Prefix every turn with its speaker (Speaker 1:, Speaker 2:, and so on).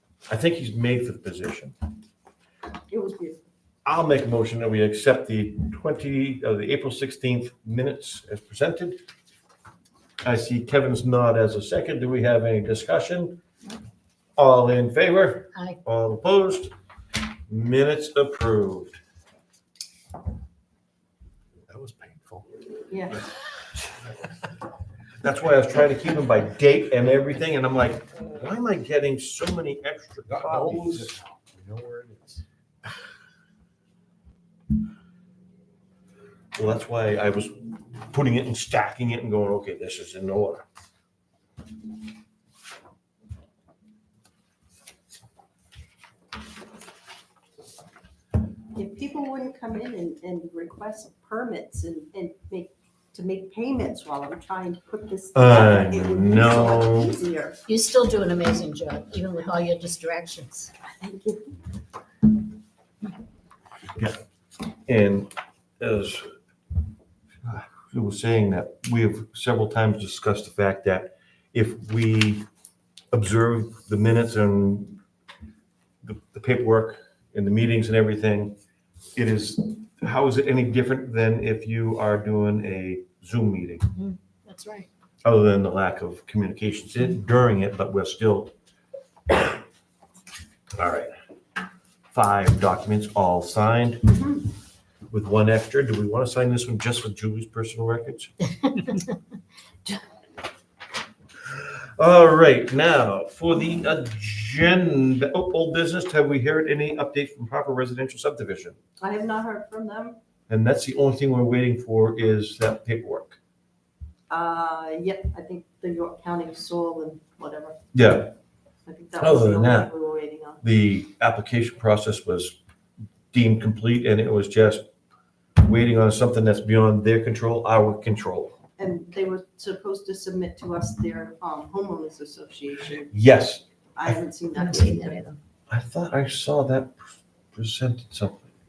Speaker 1: I think he's made for the position.
Speaker 2: It was beautiful.
Speaker 1: I'll make a motion that we accept the 20, uh, the April 16th minutes as presented. I see Kevin's nod as a second. Do we have any discussion? All in favor?
Speaker 3: Aye.
Speaker 1: All opposed? Minutes approved.
Speaker 4: That was painful.
Speaker 2: Yeah.
Speaker 1: That's why I was trying to keep them by date and everything, and I'm like, why am I getting so many extra
Speaker 4: That- that will be
Speaker 1: copies?
Speaker 4: it now. We know where it is.
Speaker 1: Well, that's why I was putting it and stacking it and going, okay, this is in order.
Speaker 2: If people wouldn't come in and, and request permits and, and make, to make payments while I'm trying to put this.
Speaker 1: I
Speaker 2: together, it would be so much
Speaker 1: know.
Speaker 2: Easier.
Speaker 3: You still do an amazing job, even with all your distractions.
Speaker 2: Thank you.
Speaker 1: And as uh, who was saying that, we have several times discussed the fact that if we observe the minutes and the the paperwork and the meetings and everything, it is, how is it any different than if you are doing a Zoom meeting?
Speaker 3: That's right.
Speaker 1: other than the lack of communications in- during it, but we're still. All right. Five documents all signed with one extra. Do we want to sign this one just for Julie's personal records? All right, now for the agenda, oh, old business, have we heard any update from Harper Residential Subdivision?
Speaker 2: I have not heard from them.
Speaker 1: And that's the only thing we're waiting for is that paperwork.
Speaker 2: Uh, yep, I think the York County soil and whatever.
Speaker 1: Yeah,
Speaker 2: I think that was
Speaker 1: Other
Speaker 2: the
Speaker 1: than
Speaker 2: only
Speaker 1: that-
Speaker 2: thing we were waiting on.
Speaker 1: the application process was deemed complete and it was just waiting on something that's beyond their control, our control.
Speaker 2: And they were supposed to submit to us their um, homeowners association.
Speaker 1: Yes,
Speaker 2: I haven't seen
Speaker 3: I haven't
Speaker 2: that.
Speaker 3: seen
Speaker 2: yet.
Speaker 3: that either.
Speaker 1: I thought I saw that presented something.